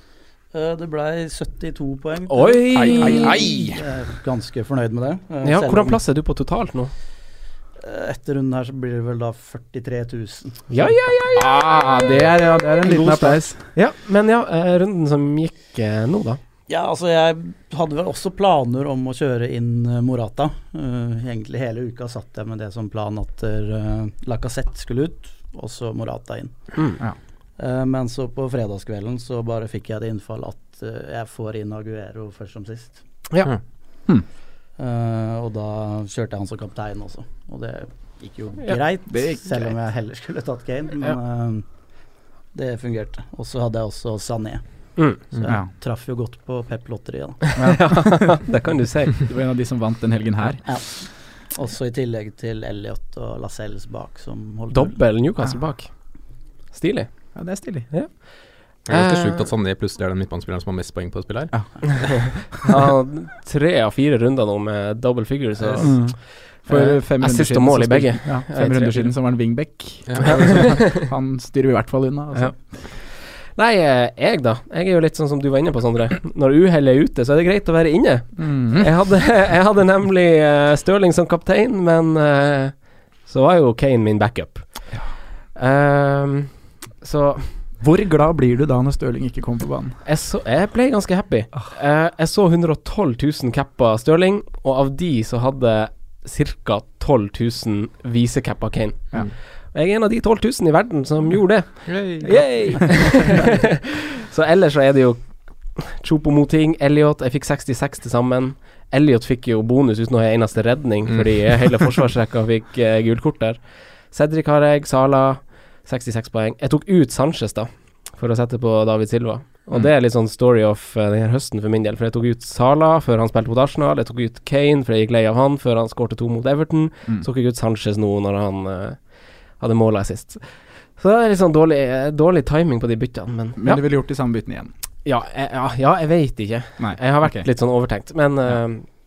Eh, Det ble 72 poeng. Oi! Ai, ai, ai. Jeg er ganske fornøyd med det. Eh, Ja, selv om, hvordan plass er du på totalt nå? eh, Etter runden her så blir det vel da 43 000. Ja, ja, ja, ja. Ah, det er, ja, det er en God liten start. applaus. ja men ja, eh, runden som gikk eh, nå, da. Ja, altså jeg hadde vel også planer om å kjøre inn eh, Morata. Eh, egentlig hele uka satt jeg med det som plan at uh, Lacassette skulle ut, og så Morata inn. Mm. Ja. Eh, men så på fredagskvelden så bare fikk jeg det innfall at eh, jeg får inn Aguero først som sist. Ja. Hmm. Eh, og da kjørte jeg han som kaptein også, og det gikk jo Ja, greit, det gikk selv om greit. jeg heller skulle tatt Kane, men eh, det fungerte. Og så hadde jeg også Sané, Mm. så jeg Ja. traff jo godt på Pep-lotteriet, da. Ja, det kan du si. Du var en av de som vant den helgen her. Også i tillegg til Elliot og Lascelles bak, som holdt Dobbel Newcastle bak. Stilig. Ja, det er stilig. Det er ganske Eh. sjukt at Sané plutselig er den midtbanespilleren som har mest poeng på et spill her. Ja, tre av fire runder nå med double figures. Så. Mm. Eh, For fem runder assist og siden mål så i begge. spilte- Ja, Ja, i fem tre fire. runder siden så var han wingback. Ja. sånn- Han styrer i hvert fall unna. Altså. Ja. liksom- Nei, eh, jeg da. Jeg er jo litt sånn som du var inne på, Sondre. Når uhellet er ute, så er det greit å være inne. Mhm. Jeg hadde, jeg hadde nemlig eh, Stirling som kaptein, men eh, så var jo Kane min backup. Ehm, så Hvor glad blir du da når Stirling ikke kommer på banen? jeg, så, jeg ble ganske happy. Eh, jeg så 112 000 capper Stirling, og av de så hadde ca. 12 000 visecapper Kane. Mm. Ja. Og jeg er en av de 12 000 i verden som gjorde det. Ja. Yay! så ellers så er det jo Chopo Moting, Elliot Jeg fikk 66 til sammen. Elliot fikk jo bonus uten å ha en eneste redning, Mm. fordi hele forsvarsrekka fikk uh, gult kort der. Cedric har jeg, Sala 66 poeng. Jeg tok ut Sanchez, da, for å sette på David Silva. Og Mm. det er litt sånn story of eh, denne høsten for min del, for jeg tok ut Sala før han spilte mot Arsenal. Jeg tok ut Kane, for jeg gikk lei av han før han skårte to mot Everton. Mm. Så tok jeg ut Sanchez nå når han eh, hadde måla sist. Så det er litt sånn dårlig, eh, dårlig timing på de byttene, men, Men du ville gjort de samme byttene igjen? ja, ja, jeg, ja, ja, jeg veit ikke. Nei. Jeg har vært ok. litt sånn overtenkt. Men eh,